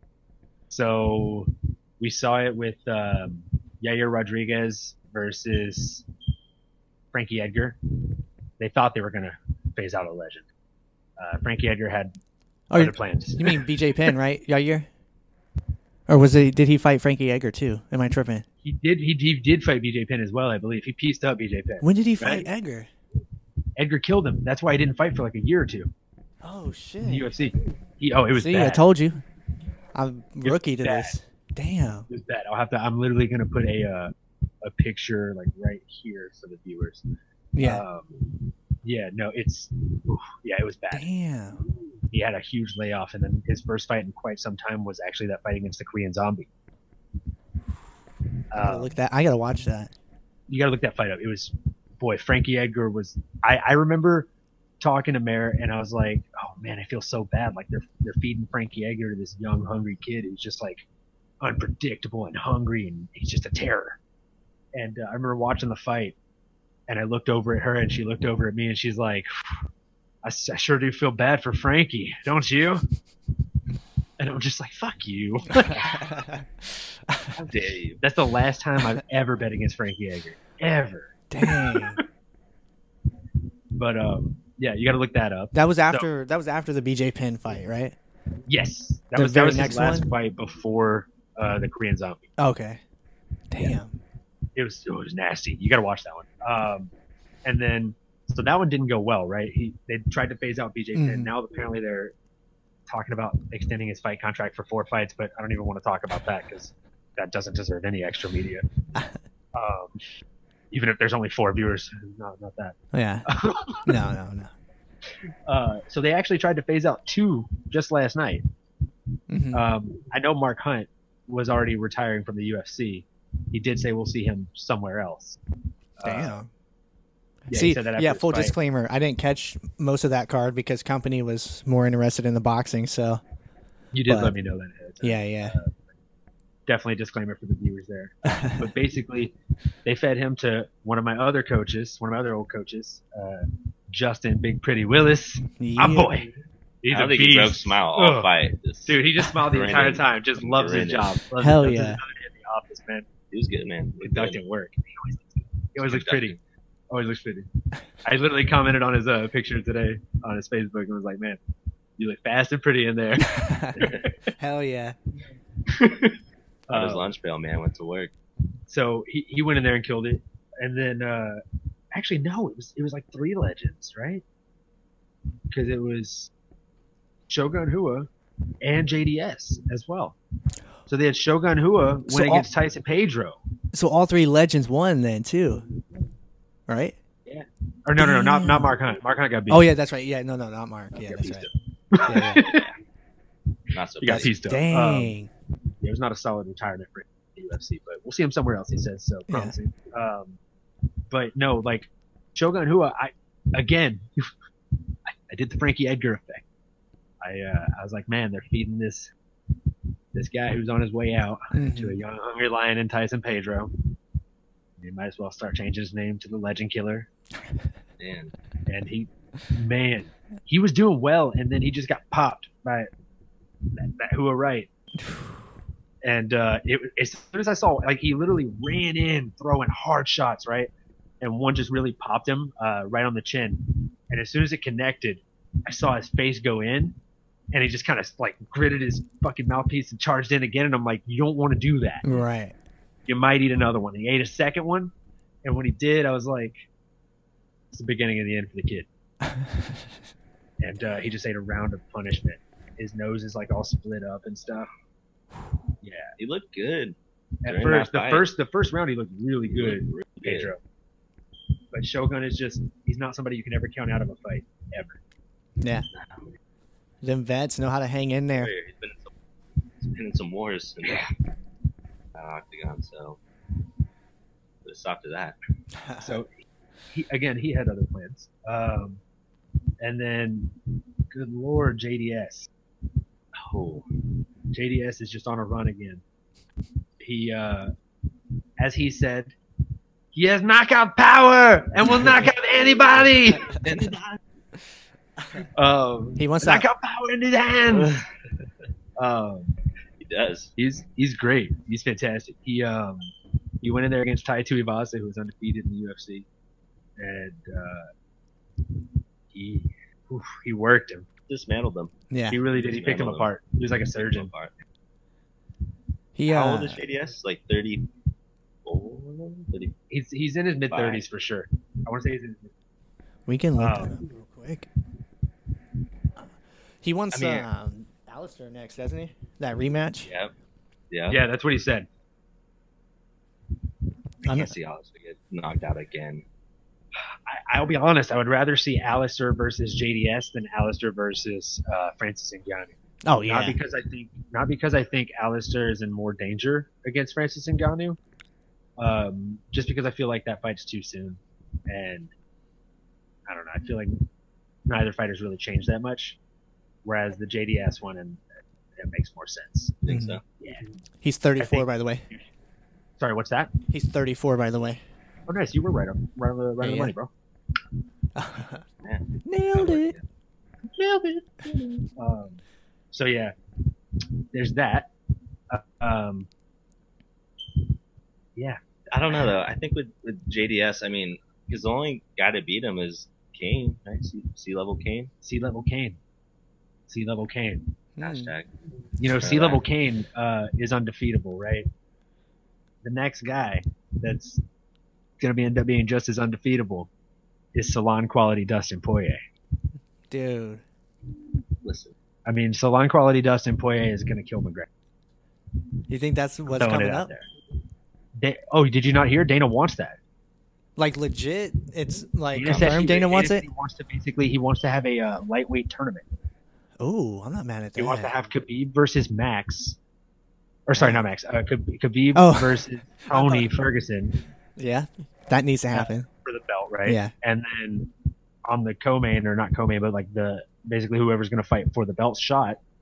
So we saw it with um, Yair Rodriguez versus Frankie Edgar. They thought they were going to phase out a legend. Uh, Frankie Edgar had Oh, other you, plans. you mean BJ Penn, right, Yair? Or was it? Did he fight Frankie Edgar too? Am I tripping? he did he, did- did fight BJ Penn as well, I believe. He pieced up BJ Penn. When did he Right. fight Edgar? Edgar killed him. That's why he didn't fight for like a year or two Oh shit! in the UFC. He, oh, it was See, I bad. told you, I'm rookie to bad. this. Damn. it was bad. I'll have to. I'm literally going to put a uh, a picture like right here for the viewers. Yeah. Um, yeah. No, it's. oof, yeah, it was bad. Damn. he had a huge layoff, and then his first fight in quite some time was actually that fight against the Korean Zombie. I gotta Uh, look that. I gotta watch that. you gotta look that fight up. It was, boy, Frankie Edgar was. I, I remember talking to Mayor, and I was like, oh man, I feel so bad. Like they're they're feeding Frankie Edgar to this young, hungry kid who's just like unpredictable and hungry, and he's just a terror. And uh, I remember watching the fight, and I looked over at her, and she looked over at me, and she's like, I, s- I sure do feel bad for Frankie, don't you? And I'm just like, fuck you. How dare you? That's the last time I've ever bet against Frank Yeager. Ever. Dang. But um yeah, you gotta look that up. That was after that was after the BJ Penn fight, right? Yes. That The was that very was next his last one? fight before uh, the Korean zombie. Okay. Damn. it was it was nasty. You got to watch that one. Um, and then so that one didn't go well, right? He they tried to phase out BJ Penn. Mhm. Now apparently they're talking about extending his fight contract for four fights, but I don't even want to talk about that because that doesn't deserve any extra media. um, even if there's only four viewers, not not that. Yeah. no, no, no. Uh, so they actually tried to phase out two just last night. Mhm. Um, I know Mark Hunt was already retiring from the UFC. He did say we'll see him somewhere else. Uh, Damn. yeah, See, he said that after yeah. his Full fight. disclaimer: I didn't catch most of that card because company was more interested in the boxing. So You did But- let me know that. ahead of time. yeah, yeah. Definitely a disclaimer for the viewers there. But basically, they fed him to one of my other coaches, one of my other old coaches, uh, Justin Big Pretty Willis. My Yeah. boy. He's I don't a think beast. he broke smile all Ugh. fight. Just- Dude, he just smiled the entire Grinning. time. Just loves his Grinning. job. Loves Hell loves his yeah. ability in the office, man. he was good, man. He was good. Productive work. He always looks, good. he always looks Productive. pretty. Always looks pretty. I literally commented on his uh, picture today on his Facebook and was like, man, you look fast and pretty in there. Hell yeah. Got his Uh, lunch pail, man. Went to work. So he, he went in there and killed it. And then uh actually no, it was it was like three legends, right? Because it was Shogun Hua and JDS as well. So they had Shogun Hua went So all- against Tyson Pedro. So all three legends won then too, right? Or no, no, no, not not Damn. Mark Hunt. Mark Hunt got beat. Oh yeah, that's right. Yeah, no, no, not Mark. Yeah, that's He's right. dope. Yeah, yeah. Not so he got bad. pieced up. Um, Dang. yeah, it was not a solid retirement for the UFC, but we'll see him somewhere else. He says so, Yeah. promising. Um, but no, like Shogun Hua, I again, I, I did the Frankie Edgar effect. I uh, I was like, man, they're feeding this this guy who's on his way out to a Mhm. young hungry lion in Tyson Pedro. They might as well start changing his name to the Legend Killer. Man, And he, man, he was doing well, and then he just got popped by that, that Hua right. And uh, it, as soon as I saw, like, he literally ran in throwing hard shots, right? And one just really popped him uh, right on the chin. And as soon as it connected, I saw his face go in, and he just kind of like gritted his fucking mouthpiece and charged in again. And I'm like, you don't want to do that. Right. You might eat another one. He ate a second one, and when he did, I was like, it's the beginning of the end for the kid. and uh, he just ate a round of punishment. His nose is like all split up and stuff. Yeah. he looked good. At During first, that the fight. first the first round, he looked really He good, looked really good. Pedro. But Shogun is just—he's not somebody you can ever count out of a fight ever. Yeah. Them vets know how to hang in there. He's been in some, he's been in some wars in the uh, octagon, so put a stop to that. So, he, again, he had other plans. Um, and then, good lord, JDS. Oh, JDS is just on a run again. He, uh, as he said, he has knockout power and will knock out anybody. Um, He wants that. knockout power in his hands. um, he does. He's he's great. He's fantastic. He um he went in there against Tai Tuivasa, who was undefeated in the UFC, and uh, he oof, he worked him. Dismantled them. Yeah. He really did. He picked him Dismantled him. apart. He was like a surgeon. He Yeah. How uh, old is JDS? Like 34? 30, He's he's in his mid thirties for sure. I want to say he's in. His, we can look Oh. that up real quick. He wants I mean- um, Alistair next, doesn't he? That rematch. yeah. Yeah. yeah, that's what he said. I I'm- can't see Alex get knocked out again. I, I'll be honest. I would rather see Alistair versus JDS than Alistair versus uh, Francis Ngannou. Oh Not yeah. because I think not because I think Alistair is in more danger against Francis Ngannou. Um, just because I feel like that fight's too soon, and I don't know. I feel like neither fighter's really changed that much. Whereas the JDS one, and it makes more sense. I Mm-hmm. think so. Yeah. He's 34, think- by the way. Sorry, what's that? He's 34, by the way. Oh, nice. You were right on right on the right on the Yeah. money, bro. Nailed it. Um, so yeah, there's that. Uh, um, yeah, I don't know though. I think with, with JDS, I mean, because the only guy to beat him is Kane, right? Sea, sea level Kane. sea level Kane. Sea level Kane. Hmm. Mm, Hashtag. You know, Right. sea level Kane uh, is undefeatable, right? The next guy that's gonna be end up being just as undefeatable is salon quality Dustin Poirier. Dude, Listen, I mean, salon quality Dustin Poirier is gonna kill McGregor. you think that's what's Throwing coming it out up? there. Da- oh, did you not hear? Dana wants that. Like legit, it's like Dana, said confirmed. he- Dana wants said it. He wants to basically he wants to have a uh, lightweight tournament. Ooh, I'm not mad at that. He wants to have Khabib versus Max, or sorry, not Max. Uh, Khabib- Khabib Oh. versus Tony Ferguson yeah, that needs to happen. for the belt, right? Yeah. And then on the co-main or not co-main, but like the basically whoever's going to fight for the belt shot